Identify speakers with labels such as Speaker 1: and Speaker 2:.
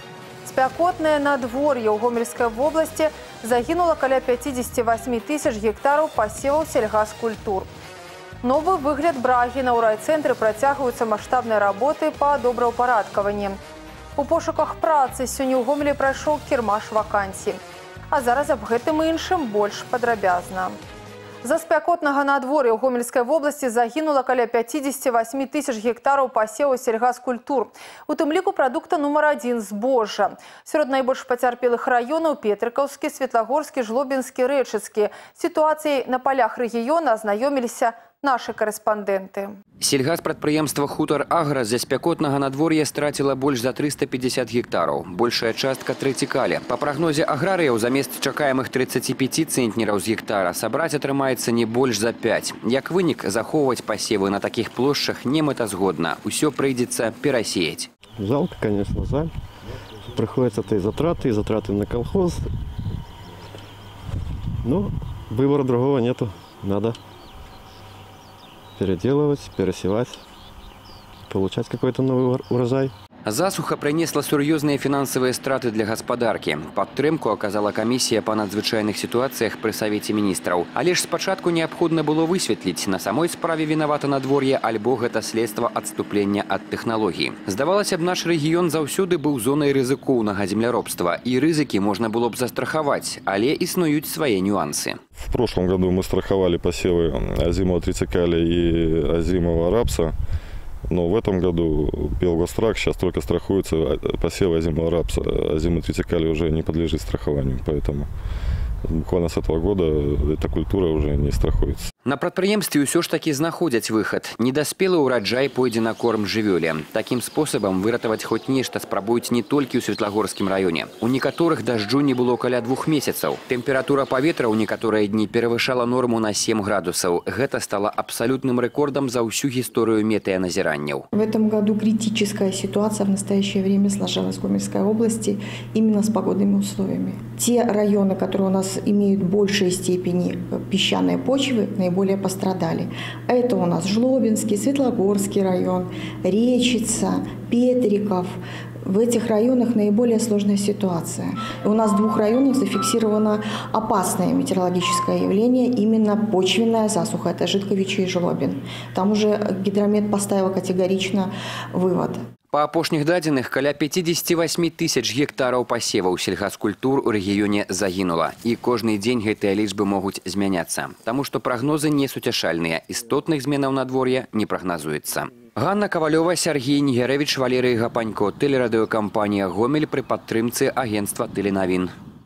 Speaker 1: Спякотнае надвор'е ў Гомельскай вобласці загінула каля 58 тысяч гектараў пасеваў сельгаскультур. Новы выгляд брагі на ўрайцэнтры працягваюцца маштабныя работы па добраўпарадкаванні. У пошуках працы сёння ў Гомелі прайшоў кірмаш вакансій. А зараз аб гэтым і іншым больш падрабязна. З-за спякотнага надвор'я в Гомельской области загинуло каля 58 тысяч гектаров пасеву сельгаскультур. У тым ліку прадукта нумар адзін збожжа. Сярод найбольш пацярпелых раёнаў Петрыкаўскі, Светлагорскі, Жлобінскі, Рэчыцкі. Сітуацыяй на полях рэгіёна азнаёміліся наши корреспонденты.
Speaker 2: Сельгазпрадпрыемства хутар агра з-за спякотнага надвор'я стратило больше за 350 гектаров. Большая частка трыцікалі. Па прагнозе аграрыяў замест чакаемых 35 центнеров з гектара собрать атрымаецца не больш за 5. Як вынік, захоўваць пасевы на такіх плошчах немэтазгодна. Усё прыйдзецца перасеять.
Speaker 3: Жаль, конечно, жаль. Приходится этой затраты, и затраты на колхоз. Ну, выбора другого нету, надо переделывать, пересевать, получать какой-то новый урожай.
Speaker 2: Засуха принесла серьезные финансовые страты для господарки. Падтрымку аказала комиссия по надзвичайных ситуациях при Совете министров. А лишь спачатку неабходна было высветліць, на самой справе виновата вінавата надвор'е альбо гэта следство отступления от тэхналогій. Сдавалось, б, наш рэгіён заўсёды быў зонай рызыкоўнага земляробства, и рызыкі можно было бы застраховать, але існуюць свои нюансы.
Speaker 4: В прошлом году мы страховали посевы озимого трицикаля и озимого рапса. Но в этом году Белгострах сейчас только страхуется посевы озимого рапса. Озимый трицикалий уже не подлежит страхованию, поэтому буквально с этого года эта культура уже не страхуется.
Speaker 2: На прадпрыемстве ўсё ж такі находят выход. Недаспелы ўраджай пойдзе на корм жывёле. Такім спосабам выратаваць хоць нешта спрабуюць не только у светлагорскім районе, У некоторых дажджу не было около двух месяцаў. Тэмпература паветра у некаторыя дні перавышала норму на 7 градусаў. это стало абсолютным рекордом за ўсю гісторыю метэаназіранняў.
Speaker 5: В этом году критическая ситуация в настоящее время сложилась в Гомельской области именно с погодными условиями. Те районы, которые у нас имеют большие степени песчаной почвы, пострадали. Это у нас Жлобинский, Светлогорский район, Речица, Петриков. В этих районах наиболее сложная ситуация. У нас в двух районах зафиксировано опасное метеорологическое явление, именно почвенная засуха. Это Житковичи и Жлобин. Там уже гидромет поставил категорично вывод.
Speaker 2: По апошніх дадзеных каля 58 тысяч гектараў пасеваў сельгаскультур у рэгіёне загінула. І кожны дзень гэтыя лічбы могуць змяняцца, таму што прагнозы несуцяшальныя, істотных зменаў надвор'я не прагназуецца. Ганна Кавалёва, Сергій Нігерэвіч, Валерый Гапанько, тэлерадыёкампанія Гомель при падтрымцы агентства тэленавін.